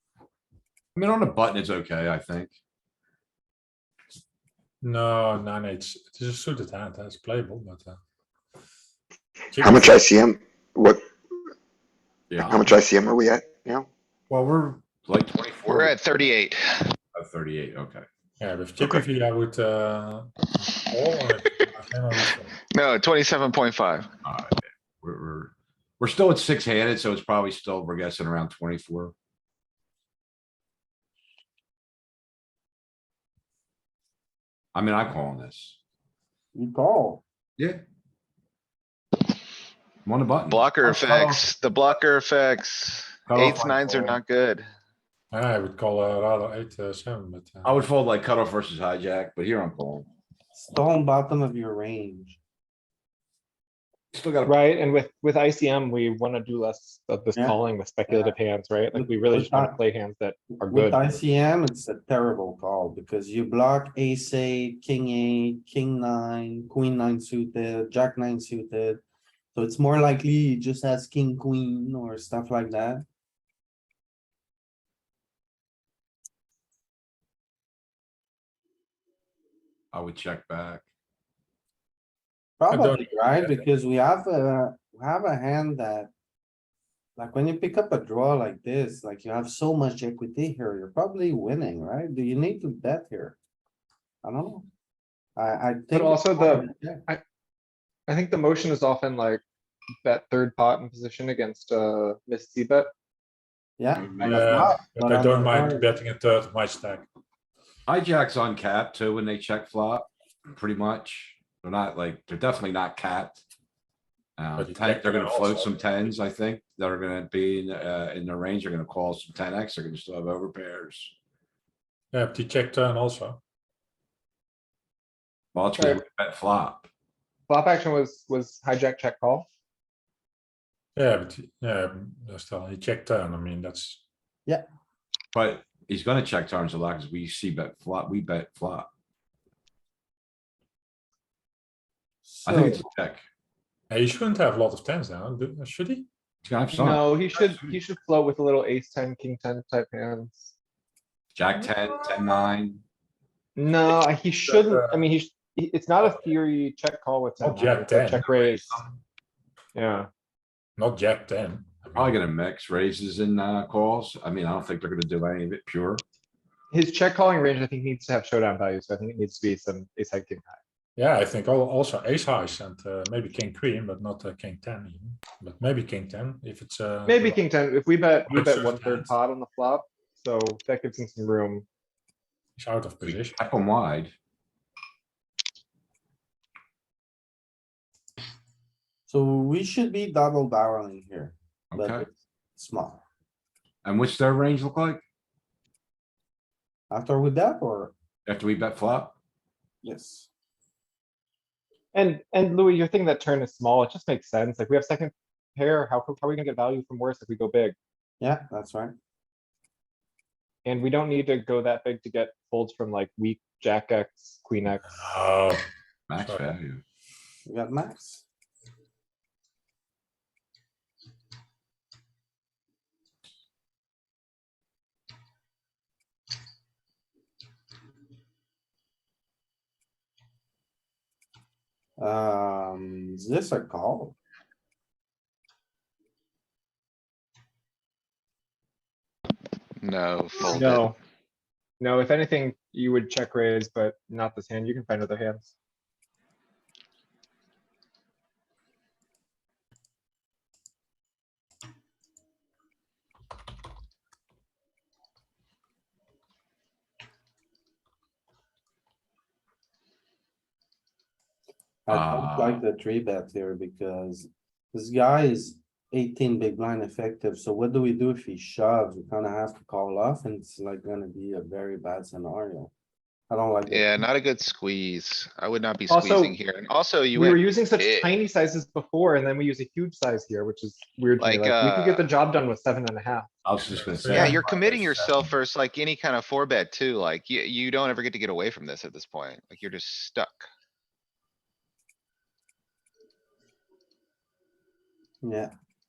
I mean, on a button, it's okay, I think. No, nine eight. s- It is a suited hand. huh? It's playable, but. Uh, How much ICM? What? How Yeah, much ICM are we at now? Well, we're like twenty-four. We're at thirty-eight. Uh, Thirty-eight, okay. yeah with Chippy V. I would. Uh, call, or if I can, I would call. No, twenty-seven point five. All right. We're, we're, we're still at six-handed, so it's probably still, we're guessing around twenty-four. I mean, I'm calling this. You call. Yeah. I'm on the button. Blocker I'll cut off- effects, the blocker effects. cut off Eights, my nines are call. not good. I would call uh, rather eight uh, seven, but. Uh, I would fold like cutoff versus hijack, but here I'm calling. Stone bottom of your range. Still got, Right, and with, with ICM, we wanna do less of this Yeah. calling with speculative hands, right? Like, With- we really with just wanna that- play hands that are With good. ICM, it's a terrible call because you block ace eight, king eight, king nine, queen nine suited, jack nine suited. So it's more likely he just has king, queen or stuff like that. I would check back. don't- Probably, right? yeah. Because we have a, we have a hand that. Like when you pick up a draw like this, like you have so much equity here, you're probably winning, right? Do you need to bet here? I don't know. I, I think. it's also the- yeah, I think the motion is often like bet third pot in position against, uh, miss C bet. Yeah. uh, yeah, but I I'm don't mind sorry. betting a third of my stack. Hijack's on cap too when they check flop, pretty much. They're not like, they're definitely not capped. Uh, But you ten- check they're gonna them float also. some tens, I think, that are gonna be in, uh, in the range, they're gonna call some ten X, they're gonna still have overpairs. Yeah, but you check turn also. Well, it's gonna Right. be bet flop. Flop action was, was hijack check call. Yeah, but yeah, mm, still you check turn. I mean that's But he's gonna check turns a lot because we see bet flop, we bet flop. I think it's a So, check. yeah, he shouldn't have a lot of tens now, do- should he? He's gonna have some. No, he should, he should float with a little ace ten, king ten type hands. Jack ten, ten nine. No, he shouldn't, uh, I mean, he, sh- he- it's not a theory check call with. 10, Not jack right? 10. Check raise. Yeah. Not jack ten. Probably gonna mix raises and, uh, calls. I mean, I don't think they're gonna do any of it pure. His check calling range, I think, needs to have showdown value, so I think it needs to be some ace high king high. Yeah, I think al- also ace highs and uh, maybe king queen, but not uh, king ten even. But maybe king ten if it's uh, Maybe king ten, if we bet, we Good bet serve one third hands. pot on the flop, so that gives him some room. it's out of We position. Check them wide. so we should be double barreling here, Okay, but small. and what's their range look like After with that or? after we bet flop? Yes. And, and Louis, your thing that turn is small, it just makes sense, like, we have second pair, how, co- how are we gonna get value from worse if we go big? Yeah, that's right. And we don't need to go that big to get folds from like weak jack X, queen X. Oh, Max Sorry. value. We got max. Um, is this a call? No, fold it. No. No, if anything, you would check raise, but not this hand, you can find other hands. I don't like the three bet here because this guy is eighteen big blind effective, so what do we do if he shoves? We kinda have to call off and it's like gonna be a very bad scenario. I don't like. it. Yeah, not a good squeeze. I would not be Also, squeezing here. And also We you were went, using such big. tiny sizes before, and then we use a huge size here, which is weird to me, Like, like, we could get uh, the job done with seven and a half. I was just gonna say. yeah, Yeah. you're committing uh, yourself versus like any kind of four bet too. Like you, you don't ever get to get away from this at this point. Like you're just stuck. Yeah,